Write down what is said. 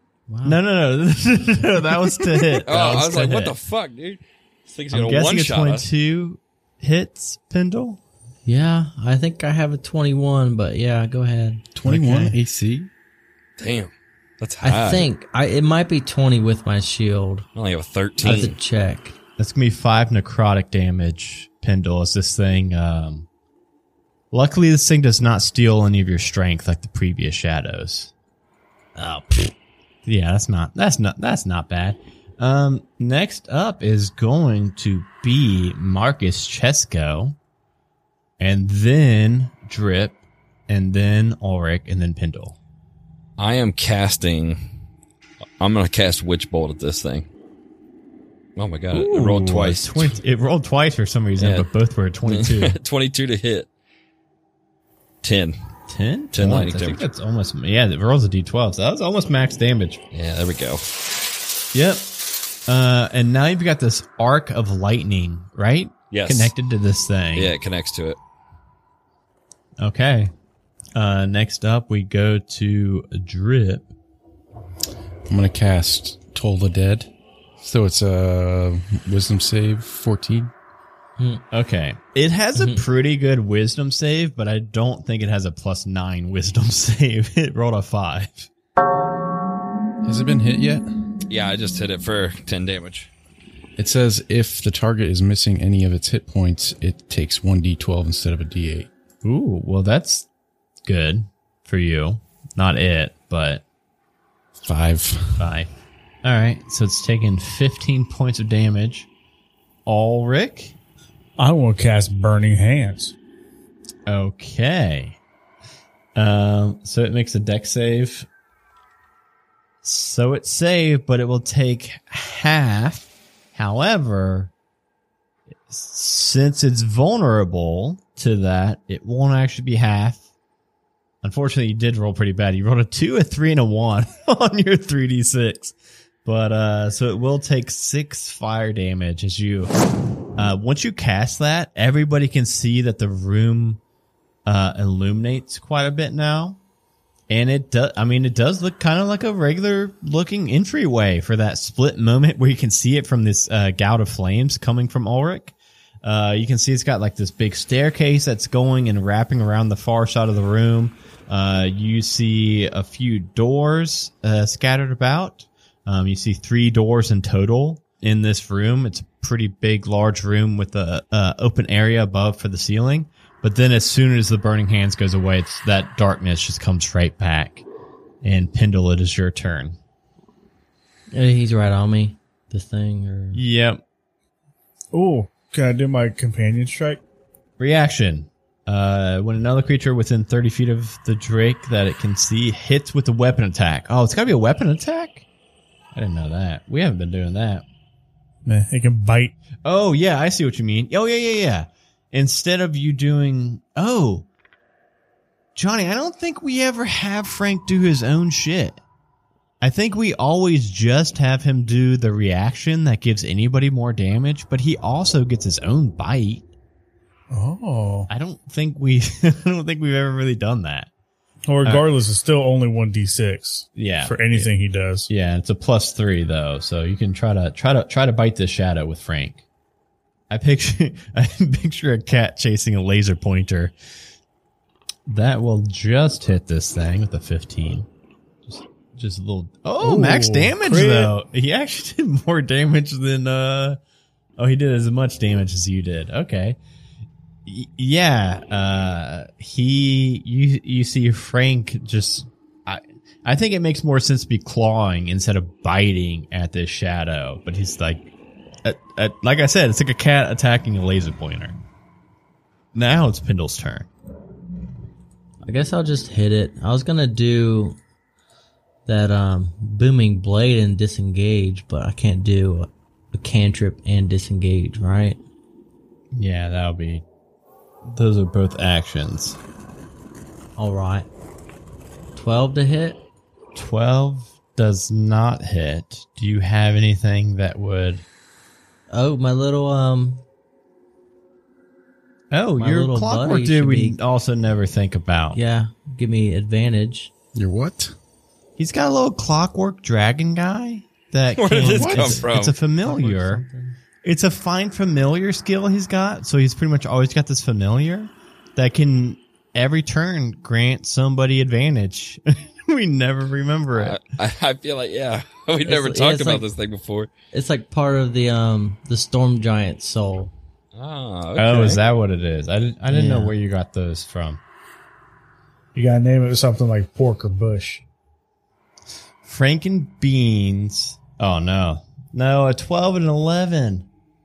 No, no, no. no that was to hit. That Oh, I was to like, what hit. the fuck, dude? This thing's I'm gonna guessing one a shot us. 22 hits Pendle? Yeah, I think I have a 21, but yeah, go ahead. 21 AC? Damn, that's high. I think I it might be 20 with my shield. I only have a I have to thirteen. check. That's gonna be five necrotic damage, Pendle. Is this thing? Um, luckily, this thing does not steal any of your strength like the previous shadows. Oh, Yeah, that's not that's not that's not bad. Um, next up is going to be Marcus Chesko, and then Drip, and then Ulrich, and then Pendle. I am casting. I'm gonna cast Witch Bolt at this thing. Oh my god! it rolled twice. Twen- it rolled twice for some reason, Yeah. but both were twenty-two. 22 to hit. 10. 10? 10 Once. lightning I think damage. that's almost yeah. It rolls a d12, so that was almost max damage. Yeah, there we go. Yep. Uh, and now you've got this arc of lightning, right? Yes. Connected to this thing. Yeah, it connects to it. Okay. Uh, next up, we go to Drip. I'm going to cast Toll the Dead. So it's a wisdom save 14. Okay. It has Mm-hmm. a pretty good wisdom save, but I don't think it has a plus nine wisdom save. It rolled a five. Has it been hit yet? Yeah, I just hit it for 10 damage. It says if the target is missing any of its hit points, it takes 1d12 instead of a d8. Ooh, well, that's good for you. Not it, but Five. Five. All right, so it's taking 15 points of damage. Ulrich. I want to cast Burning Hands. Okay. Um, so it makes a deck save. So it's saved, but it will take half. However, since it's vulnerable to that, it won't actually be half. Unfortunately, you did roll pretty bad. You rolled a two, a three, and a one on your 3d6. But uh, so it will take six fire damage as you uh, once you cast that, everybody can see that the room uh, illuminates quite a bit now, and it does. I mean, it does look kind of like a regular looking entryway for that split moment where you can see it from this uh, gout of flames coming from Ulrich. Uh, you can see it's got like this big staircase that's going and wrapping around the far side of the room. Uh, you see a few doors uh, scattered about. Um, you see three doors in total in this room. It's a pretty big, large room with a uh, open area above for the ceiling. But then, as soon as the burning hands goes away, it's that darkness just comes right back. And Pendle, it is your turn. Eh, He's right on me. This thing or Yep. Ooh, can I do my companion strike? Reaction. Uh, when another creature within 30 feet of the Drake that it can see hits with a weapon attack. Oh, it's got to be a weapon attack? I didn't know that. We haven't been doing that. Nah, it can bite. Oh yeah, I see what you mean. Oh yeah, yeah, yeah. Instead of you doing oh Johnny, I don't think we ever have Frank do his own shit. I think we always just have him do the reaction that gives anybody more damage, but he also gets his own bite. Oh. I don't think we I don't think we've ever really done that. Well, regardless, it's still only one d six Uh, Yeah. for anything he does. Yeah, it's a plus three though, so you can try to try to try to bite this shadow with Frank. I picture I picture a cat chasing a laser pointer. That will just hit this thing with a fifteen. Just just a little Oh, Ooh, max damage crit. though. He actually did more damage than uh Oh, he did as much damage as you did. Okay. Y- yeah, uh he you you see Frank just I I think it makes more sense to be clawing instead of biting at this shadow, but he's like uh, uh, like I said, it's like a cat attacking a laser pointer. Now it's Pendle's turn. I guess I'll just hit it. I was gonna do that um, booming blade and disengage, but I can't do a, a cantrip and disengage, right? Yeah, that'll be. Those are both actions. All right, twelve to hit. 12 does not hit. Do you have anything that would. Oh, my little um, Oh, My your little clockwork buddy dude should we be- also never think about. yeah, give me advantage. You're what? He's got a little clockwork dragon guy that Where did can- this come it's- from? It's a familiar. It's a find familiar skill he's got, so he's pretty much always got this familiar that can every turn grant somebody advantage. we never remember it. I, I feel like yeah, we never yeah, talked it's about like- this thing before. It's like part of the um, the storm giant soul. Ah, Oh, okay. is that what it is? I didn't I didn't know Yeah. where you got those from. You gotta name it something like pork or bush. Franken beans. Oh no. No, a 12 and an 11.